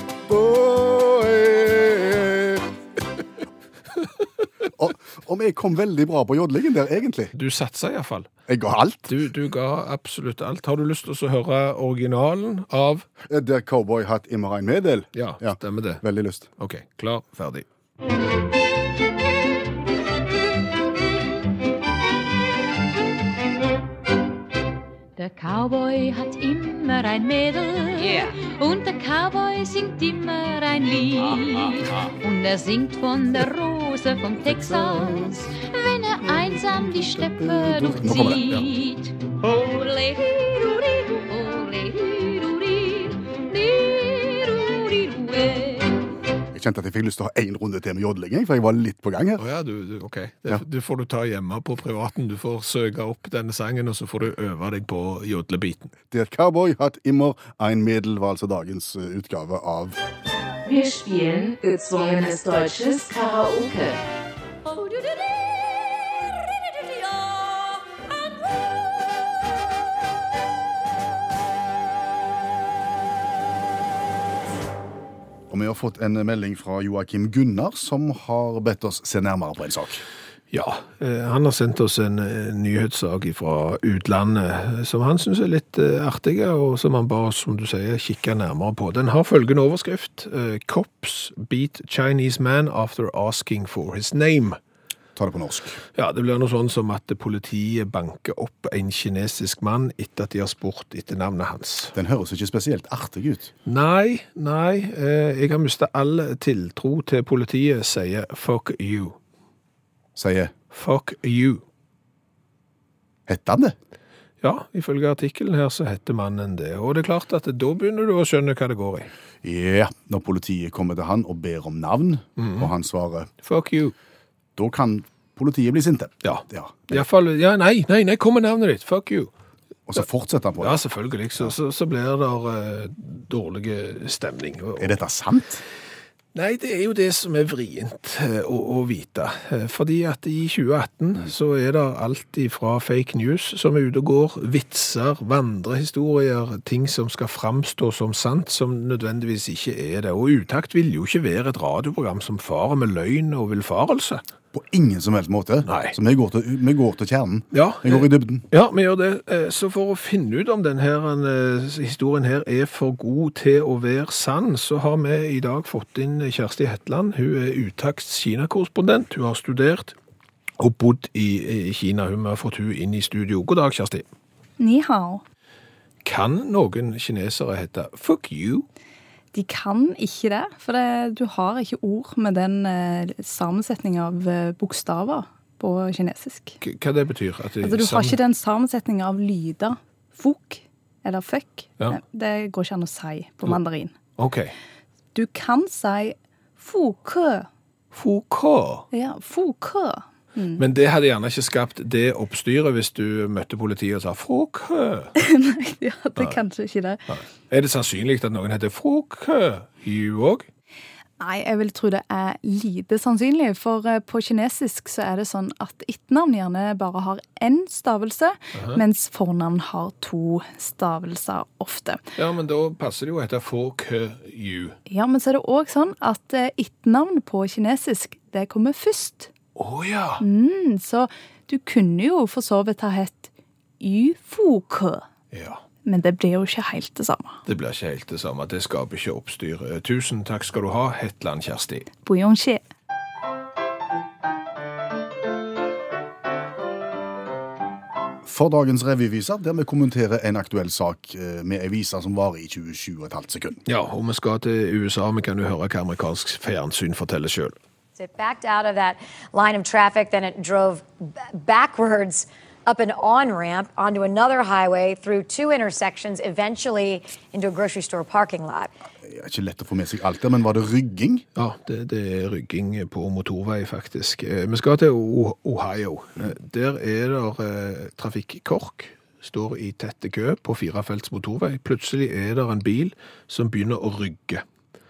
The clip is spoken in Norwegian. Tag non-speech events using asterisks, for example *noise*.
boy. *laughs* Og, og vi kom veldig bra på jodlingen der, egentlig. Du satsa iallfall. Jeg ga alt. Du, du ga absolutt alt. Har du lyst til å høre originalen av Der cowboy hatt immer en medel. Ja, Ja. stemmer det. Veldig lyst. OK, klar, ferdig. Der Cowboy hat immer ein Mädel Yeah. und der Cowboy singt immer ein Lied. Und er singt von der Rose von Texas, wenn er einsam die Steppe Noch einmal, ja. durchzieht. Ole, rudi, du, ole, rudi, di, rudi, du, eh. Jeg kjente at jeg fikk lyst til å ha én runde til med jodling, jeg, for jeg var litt på gang her. Å ja, du, du, ok. Det, Ja. det får du ta hjemme på privaten. Du får søke opp denne sangen, og så får du øve deg på jodlebiten. Der cowboy hatt immer ein medel var altså dagens eh, utgave av Wir spielen gezwungenes deutsches Karaoke. Og vi har fått en melding fra Joakim Gunnar, som har bedt oss se nærmere på en sak. Ja, eh, han har sendt oss en eh, nyhetssak fra utlandet eh, som han syns er litt eh, artig, og som han ba oss, som du sier, kikke nærmere på. Den har følgende overskrift. eh, Cops beat Chinese man after asking for his name. Ta det på norsk. Ja, det blir noe sånn som at politiet banker opp en kinesisk mann etter at de har spurt etter navnet hans. Den høres ikke spesielt artig ut. Nei, nei, eh, jeg har mista all tiltro til politiet, sier fuck you. Sier Fuck you. Hette han det? Ja, ifølge artikkelen her så heter mannen det. Og det er klart at da begynner du å skjønne hva det går i. Ja. Når politiet kommer til han og ber om navn, Mhm. og han svarer Fuck you. Da kan politiet bli sinte. Ja. ja. Iallfall Ja, nei, nei, nei, kom med navnet ditt. Fuck you. Og så fortsetter han på Ja, det. selvfølgelig. Så, så, så blir det eh, dårlig stemning. Og, Er dette sant? Nei, det er jo det som er vrient eh, å, å vite. Eh, Fordi at i 2018 så er det alltid fra fake news som er ute og går, vitser, vandrehistorier, ting som skal framstå som sant, som nødvendigvis ikke er det. Og Utakt vil jo ikke være et radioprogram som farer med løgn og villfarelse. På ingen som helst måte. Nei. Eh. Så vi går til, vi går til kjernen. Ja, Vi går i dybden. Ja, vi gjør det. Eh, Så for å finne ut om denne historien her er for god til å være sann, så har vi i dag fått inn Kjersti Hetland. Hun er utakts Kina-korrespondent. Hun har studert og bodd i i Kina. Hun har fått hun inn i studio. God dag, Kjersti. 你好 Kan noen kinesere hete fuck you? De kan ikke det, for det, du har ikke ord med den eh, sammensetninga av eh, bokstaver på kinesisk. K hva det betyr? At det Altså, du har ikke den sammensetninga av lyder. Fuk eller fuck. Ja. Nei, Det går ikke an å si på mandarin. OK. Du kan si fu kø. Fu ka. Ja, fu kø. *laughs* Mm. Men det hadde gjerne ikke skapt det oppstyret hvis du møtte politiet og sa fu ka. Ja, det er kanskje ikke det. Er det sannsynlig at noen heter Frokø òg? Nei, jeg vil tro det er lite sannsynlig, for eh, på kinesisk så er det sånn at etternavn gjerne bare har én stavelse, mens fornavn har to stavelser ofte. Ja, men da passer det jo å hete Frokø-ju. Ja, men så er det òg sånn at eh, etternavn på kinesisk, det kommer først. Å ja. Mm, så du kunne jo for så vidt ha hett Yu Fu Ke, ja. men det blir jo ikke helt det samme. Det blir ikke helt det samme. Det skaper ikke oppstyr. Eh, Tusen takk skal du ha, Hetland Kjersti. Bouillon-skje. For dagens revyviser, der vi kommenterer en aktuell sak eh, med ei vise som varer i 27,5 sekunder. Ja, og vi skal til USA. Vi kan jo høre hva amerikansk fjernsyn forteller sjøl. It backed out of that line of traffic, then it drove b- backwards up an on ramp onto another highway through two intersections, eventually into a grocery store parking lot. Det er ikke lett å få med seg alt det, men var det rygging? Ja, det, det er rygging på motorvei, faktisk. Eh, Vi skal til O- Ohio. Eh, Der er det eh, trafikkork. Står i tette kø på firefelts motorvei. Plutselig er det en bil som begynner å rygge.